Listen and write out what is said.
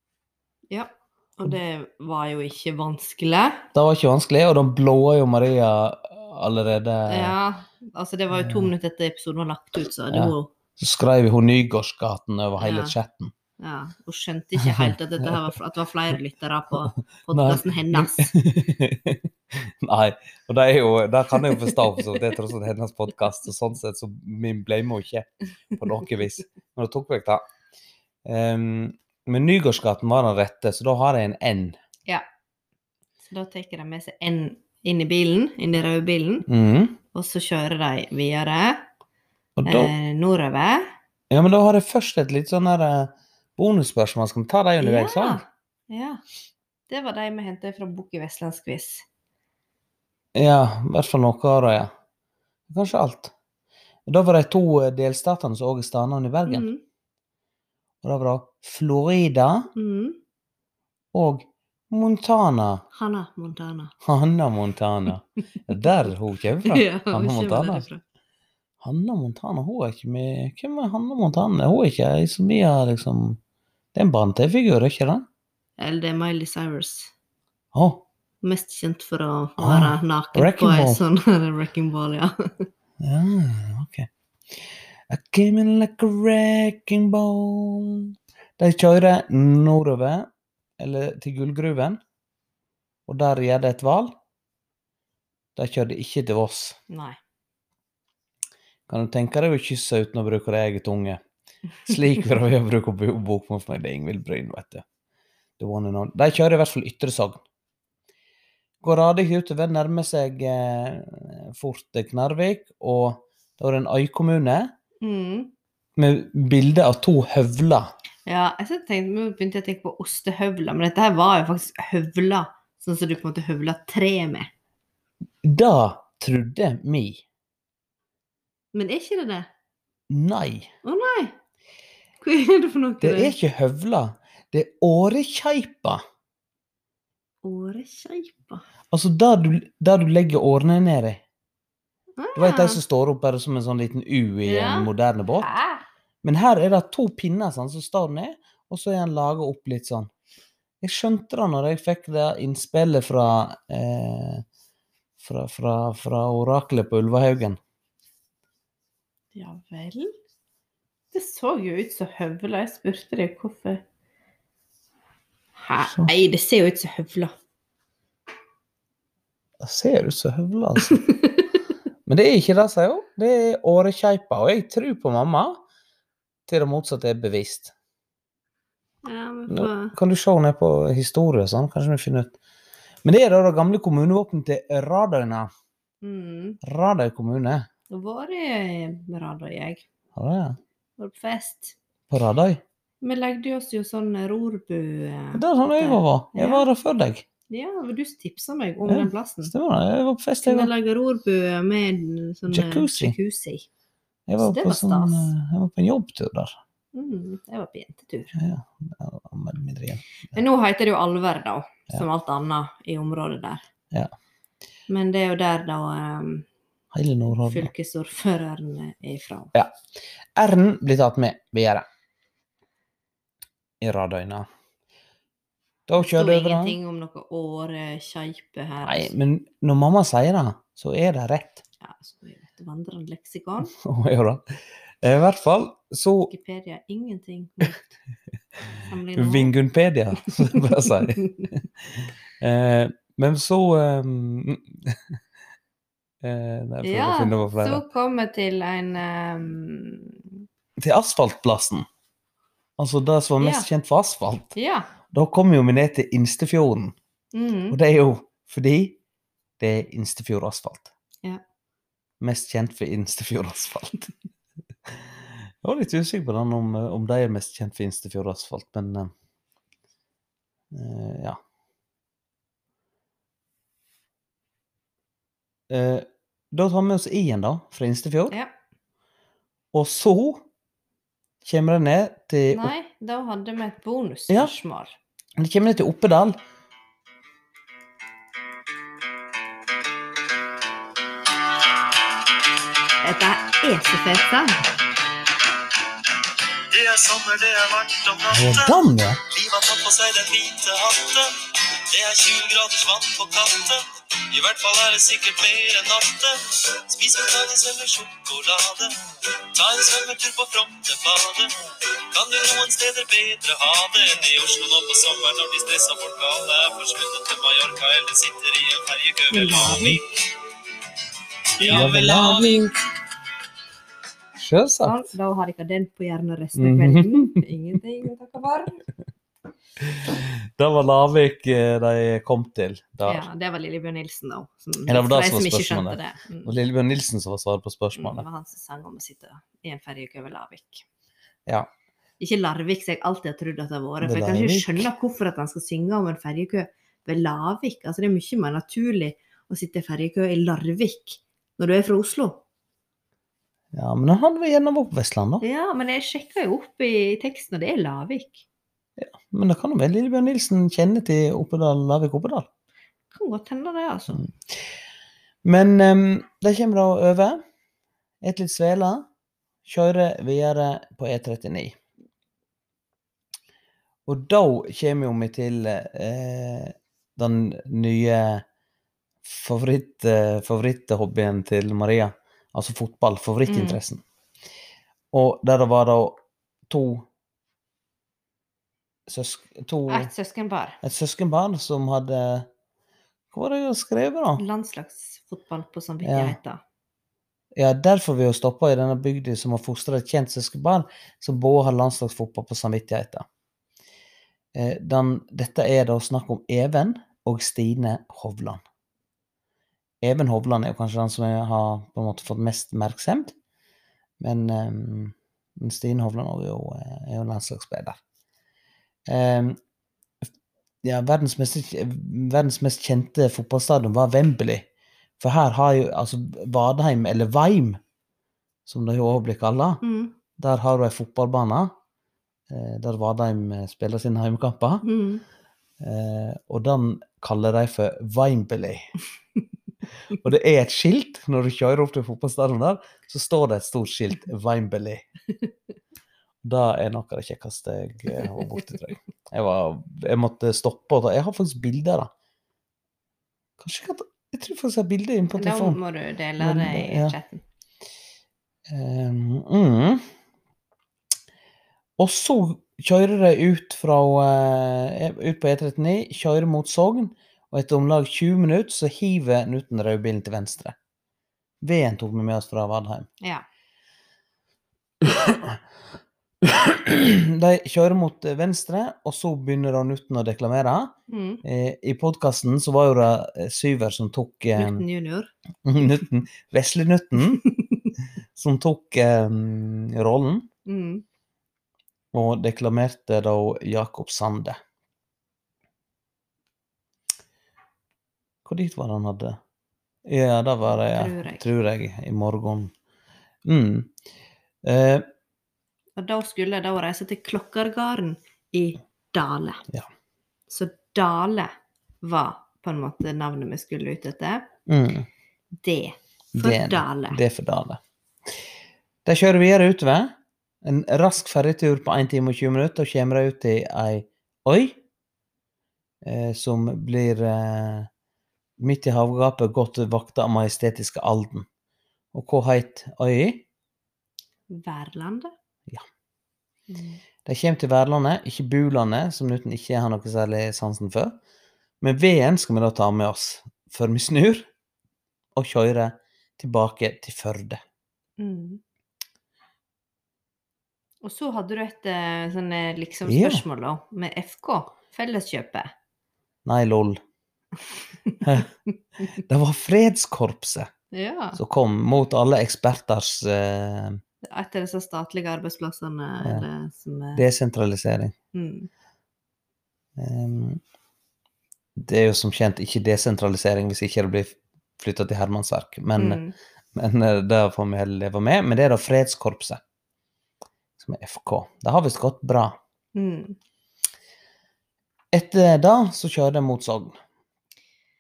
Ja, og det var jo ikke vanskelig. Det var ikke vanskelig, og den blåa jo Maria allerede. Ja, altså det var jo to Ja. minutter etter episoden var lagt ut, så hadde Eh. Ja. hun Så skrev hun Nygårdsgaten over hele Ja. chatten. ja, hun skjønte ikke helt at, dette her var, at det var flere lyttere på podkasten hennes. Nei, og det, er jo, det kan jeg jo forstå, for så vidt. det er tross alt hennes podkast, og sånn sett så vi ble vi jo ikke på noe vis. Men hun tok vekk det. Ehm, men Nygårdsgaten var den rette, så da har jeg en N. Så da tar de med seg en inn i bilen, inn i røde bilen, Mhm. og så kjører de videre Og da, eh, nordover. ja, men da har jeg først et litt sånn der eh, bonusspørsmål. Skal vi ta det underveis? Ja, sånn? ja. Det var de vi henta fra Bukk i Vestlandsquiz. Ja, i hvert fall noe av det, ja. Kanskje alt. Og da var de to eh, delstatene som også er stadnavn i Bergen. Mm, Og da var det Florida mm. og Montana. Hanna Montana. Hanna Montana. Ja, Der hun kommer fra. Ja, Hanna hun kommer Montana. derifra. Hanna Montana, hun er ikke med Hvem er Hanna Montana? Hun er ikke ei som vi har liksom Det er en Bante-figur, er ikke det? Eller det er Miley Cyrus. Å, Mest kjent for å være Ah, naken wrecking på en ball. sånn wrecking ball, ja. ja, ok. I came in like a wrecking ball. De kjører nordover, eller til Gullgruven, og der gjør de et valg. De kjørte ikke til Voss. Nei. Kan du tenke deg å kysse uten å bruke din egen tunge? Slik vil vi bruke bo- bokmål for meg. Det er Ingvild Bryn, vet du. The one and only. De kjører i hvert fall Ytre Sogn. Går radig utover, nærmer seg eh, fort eh, Knarvik, og da er det en øykommune Mm. med bilde av to høvler. Ja, jeg så tenkte, nå begynte jeg å tenke på ostehøvler, men dette her var jo faktisk høvler, sånn som du på en måte høvler tre med. Det trodde vi. Men er ikke det det? Nei, Å nei! Hva er det for noe? det er ikke høvler. Det er årekeipa. Årekeipa. Altså der du, der du legger årene ned i. Du vet de Ah. som står opp bare som en sånn liten U i Ja. en moderne båt? Hæ? Men her er det to pinner sånn, som står ned, og så er han laga opp litt sånn. Jeg skjønte det når jeg fikk det innspillet fra eh, fra, fra, fra oraklet på Ulvehaugen. Ja vel? Det så jo ut som høvler. Jeg spurte deg hvorfor. Hæ? Så. Nei, det ser jo ut som høvler. Det ser ut som høvler, altså. Men det er ikke det, sier hun. Det er årekeipa. Og jeg tror på mamma til det motsatte er bevisst. Ja, men Nå hva- kan du se ned på historie og sånn, kanskje vi finner ut. Men det er da det gamle kommunevåpenet til Radøyna. Mm. Radøy kommune. Det har vært med Radøy, jeg. Har du det? Vært på fest. På Radøy? Vi legde oss jo sånn rorbu eh, Det er sånn jeg var. Jeg Ja. var der før deg. Ja, det var du som tipsa meg om Ja, den plassen. Stemmer det. Jeg var på fest, jeg Vi var. lager rorbu med sånn eh, Jacuzzi. jacuzzi. Jeg var Så det på, var sånn, stas. eh, jeg var på en jobbtur der. Mm, det var på jentetur. Ja, ja. Det var mer eller mindre igjen. Men nå heter det jo Alver, da, som alt annet i området der. Ja. Men det er jo der da em, Hele Nordhordland. fylkesordføreren er ifra. R-en blir tatt med videre. I Radøyna. Da Det kjører står du over den. ingenting om noe årekeipe her. Nei, altså. men når mamma sier det, så er det rett. Ja, så er det et vandrende leksikon. Hun gjør det. I hvert fall så Wikipedia er ingenting mot sammenlignet med- Vingunpedia, som jeg bare sier. Eh, men så um, eh, Nei, jeg prøver Ja, å finne på flere. så kom jeg til en ehm, em, til asfaltplassen. Altså det som var mest kjent for asfalt. Ja. Da kom jo vi ned til Instefjorden. Og Mm. det er jo fordi det er Instefjord asfalt. Ja. Mest kjent for Instefjord asfalt. Jeg var litt usikker på den om, eh, om de er mest kjent for Instefjord asfalt, men eh, eh, ja. Eh, da tar vi oss i igjen, da, fra Instefjord. ja. Og så kommer det ned til Nei, da hadde vi et bonusspørsmål. Men det kommer ned til Oppedal. Dette er så fett, da. Det er sommer, det er varmt om Ja, natten. den, ja. Liv har tatt på seg den hvite hatten. Det er 20 graders vann på katten. I hvert fall er det sikkert mer enn natte. Spis potatis eller sjokolade. Ta en svømmetur på Frognerbadet. Kan du noen steder bedre ha det enn i Oslo nå på sommeren når de stressa folka alle er forsvunnet til Mallorca eller sitter i en ferjekø ved Lavik? Ja, ved Lavik. Sjølsagt. Sånn, da har dere den på hjernen resten Mhm. av kvelden. Ingenting å takke for. Det var Lavik eh, de kom til. Der. Ja, det var Lillebjørn Nilsen, da. Som, Ja, det var for det de som som var ikke skjønte spørsmålet. det. Mm. Og Lillebjørn Nilsen som var svaret på Mm, Det spørsmålet. var han som sang om å sitte i en ferjeuke over Lavik. Ja. Ikke Larvik, som jeg alltid har trodd at det har vært. For Det jeg er kan ikke Larvik. skjønne hvorfor at han skal synge om en ferjekø ved Lavik. Altså, det er mye mer naturlig å sitte i ferjekø i Larvik når du er fra Oslo. Ja, men han var gjerne var på Vestlandet. Ja, men jeg sjekka jo opp i teksten, og det er Lavik. Men det kan jo være Lillebjørn Nilsen kjenner til Oppedal, Lavik Oppedal. Kan godt hende det, altså. Mm. Men um, de kommer da over. Et litt svele. Kjører videre på E39. Og da kommer jo vi til eh, den nye favoritt, eh, favoritthobbyen til Maria. Altså fotball. Favorittinteressen. Og der det var da to søsk, to, Et søskenpar. et søskenbarn som hadde Hva var det jeg skrev, da? Landslagsfotball på sånn samvittigheten. Ja, derfor vi har stoppa i denne bygda som har fostra et kjent søskenbarn som både har landslagsfotball på samvittigheten. Eh, Den, dette er da snakk om Even og Stine Hovland. Even Hovland er jo kanskje den som jeg har på en måte fått mest oppmerksomhet. Men, ehm, men Stine Hovland er jo, eh, er jo landslagsspiller. Ehm, ja, verdens, mest, verdens mest kjente fotballstadion var Wembley. For her har jo altså Vadheim, eller Veim, som det jo også blir kalla, Mm. der har du ei fotballbane eh, der Vadheim eh, spiller sine heimkamper. Mm. Eh, og den kaller de for Wimberley. og det er et skilt når du kjører opp til fotballstadion der, så står det et stort skilt Wimberley. Det er noe av det kjekkeste jeg eh, var borti, tror jeg. Jeg, var, jeg måtte stoppe og ta Jeg har faktisk bilder, da. Kanskje jeg kan ta Jeg tror faktisk jeg har bilde inne på Da telefonen. må du dele Men, det i ja. chatten. Um, mm. Og så kjører de ut, fra, eh, ut på E39, kjører mot Sogn, og etter om lag 20 minutter så hiver Nuten rødbilen til venstre. Veden tok vi med oss fra Vadheim. Ja. De kjører mot eh, venstre, og så begynner da Nuten å deklamere. Mm. Eh, I podkasten så var jo det eh, Syver som tok eh, Newton junior. Nutten, vesle Nutten, som tok eh, rollen. Mm. og deklamerte da Jakob Sande. Hvor dit var det han hadde? Ja, det var det, ja. Tror jeg. Tror jeg, i morgen. Mm. Eh, Og da skulle jeg da reise til Klokkergarden i Dale. Ja. Så Dale var på en måte navnet vi skulle ut etter. mm. Det for Det, Dale. det er for Dale. De kjører videre utover. En rask ferjetur på 1 time og 20 minutter, og kommer de ut til ei øy eh, som blir eh, midt i havgapet godt vakta av majestetiske Alden. Og hva het øya? Værlandet. Ja. Mm. De kommer til værlandet, ikke bulandet, som Newton ikke har noe særlig sansen for. Men veden skal vi da ta med oss, før vi snur og kjører tilbake til Førde. Mm. Og så hadde du et eh, sånn eh, liksom Ja. spørsmål da, med FK, Felleskjøpet. Nei, lol. Det var fredskorpset Ja. som kom mot alle eksperters eh, Et av disse statlige arbeidsplassene Ja. eller, som er desentralisering. mm. Ehm, det er jo som kjent ikke desentralisering hvis ikke det blir flytta til Hermansverk, men mm. Men eh, det får vi heller leve med. Men det er da fredskorpset, som er FK. Det har visst gått bra. Mm. Etter det så kjører de mot Sogn.